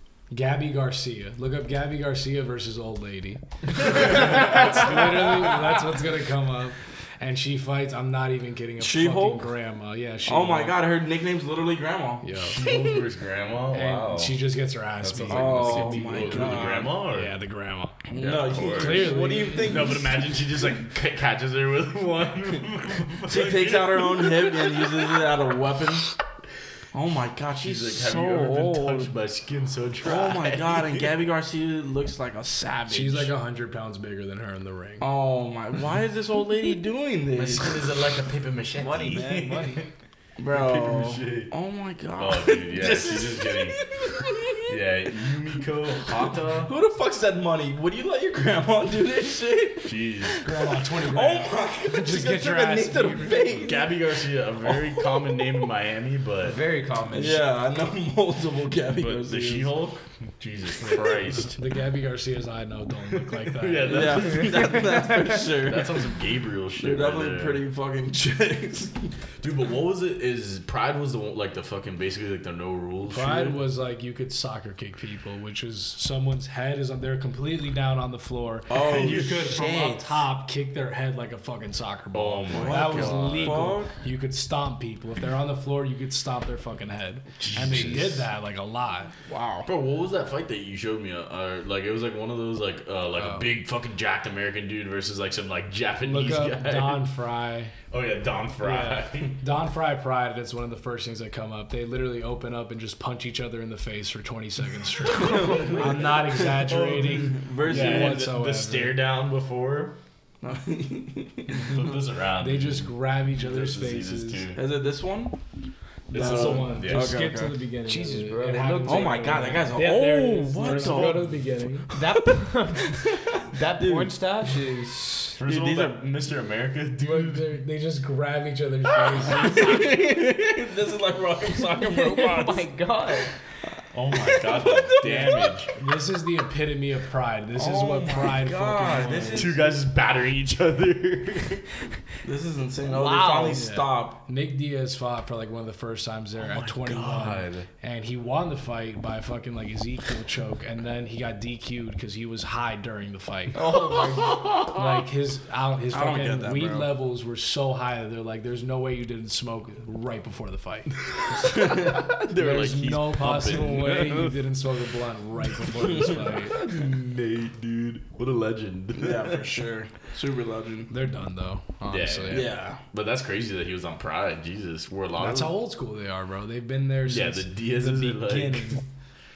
Gabby Garcia. Look up Gabby Garcia versus old lady. that's literally that's what's gonna come up. and she fights. I'm not even kidding. A fucking She-Hulk? grandma. Yeah. She Oh my god, her nickname's literally Grandma. Yeah. Over grandma. And Wow. she just gets her ass beat. Oh my Over the God. grandma. Or? Yeah, the grandma. No, of course. Clearly. What do you think? No, but imagine she just like c- catches her with one. She takes out her own hip and uses it as a weapon. Oh my god, she's, She's like, have so you ever been old. touched by skin so dry? Oh my god, and Gabby Garcia looks like a savage. She's like hundred pounds bigger than her in the ring. oh my, why is this old lady doing this, is like a paper machete. Money, man, money. Paper bro? mache. Oh my god. Oh, dude, yeah, This she's is- just getting. Yeah, Yumiko Hata. Who the fuck said money? Would you let your grandma do this shit? Jeez. Grandma, twenty Oh my god, Just she get just your took a ass knee to the face. Gabby Garcia, a very common name in Miami, but Very common. Yeah, I know multiple Gabby but the Garcias. She Hulk, Jesus Christ. The Gabby Garcias I know don't look like that. yeah, Yeah, that's, that, that's for sure. that's on some Gabriel They're shit. right definitely there. pretty fucking chicks. Dude, but what was it? Is Pride was the one like the fucking basically like the no rules. Pride shit? was like you could soccer kick people, which is someone's head is on they're completely down on the floor. Oh, and you could from up shit. top kick their head like a fucking soccer Oh ball. my that was God. legal. Fuck. You could stomp people. If they're on the floor, you could stomp their fucking head. And they did that like a lot. Wow. Bro, what was that fight that you showed me? Uh, Uh, like it was like one of those like uh, like a big fucking jacked American dude versus like some like Look Japanese up guy. Don Fry. Oh yeah, Don Fry. Yeah. Don Fry Pride, that's one of the first things that come up. They literally open up and just punch each other in the face for 20 seconds straight. Oh I'm not exaggerating. Versus Yeah, and the, whatsoever. the stare down before. Flip this around. They just grab each other's This is easy, faces. this dude. Is it this one? This No. is the one. Yeah. Just Okay, skip okay. to the beginning. Jesus, of it. bro, It they happens look- right Oh my god, that guy's Yeah, there it old. is. what First the? Go to the beginning. That that porn stash is. First Dude, of all, these that Mr. are- America Like, dude. they they just grab each other's faces. this is like rocket soccer oh robots. my god. Oh my god, the damage. this is the epitome of pride. This is Oh what my pride God, fucking this is. is- Two guys just battering each other. this is insane. Oh, Wow. they finally Yeah. stop. Nick Diaz fought for like one of the first times Oh there at 21, God. and he won the fight by a fucking like Ezekiel choke, and then he got DQ'd because he was high during the fight. like his out his Oh. I don't fucking get that, weed bro. levels were so high that they're like, there's no way you didn't smoke right before the fight. they were There's like, he's no possible pumping. way you didn't smoke a blunt right before this fight. Nate, dude, what a legend. Yeah, for sure. Super legend. They're done though, honestly. Yeah. But that's crazy that he was on Pride. Jesus, we're a lot. That's of, how old school they are, bro. They've been there Yeah, since the Diaz the is like. beginning.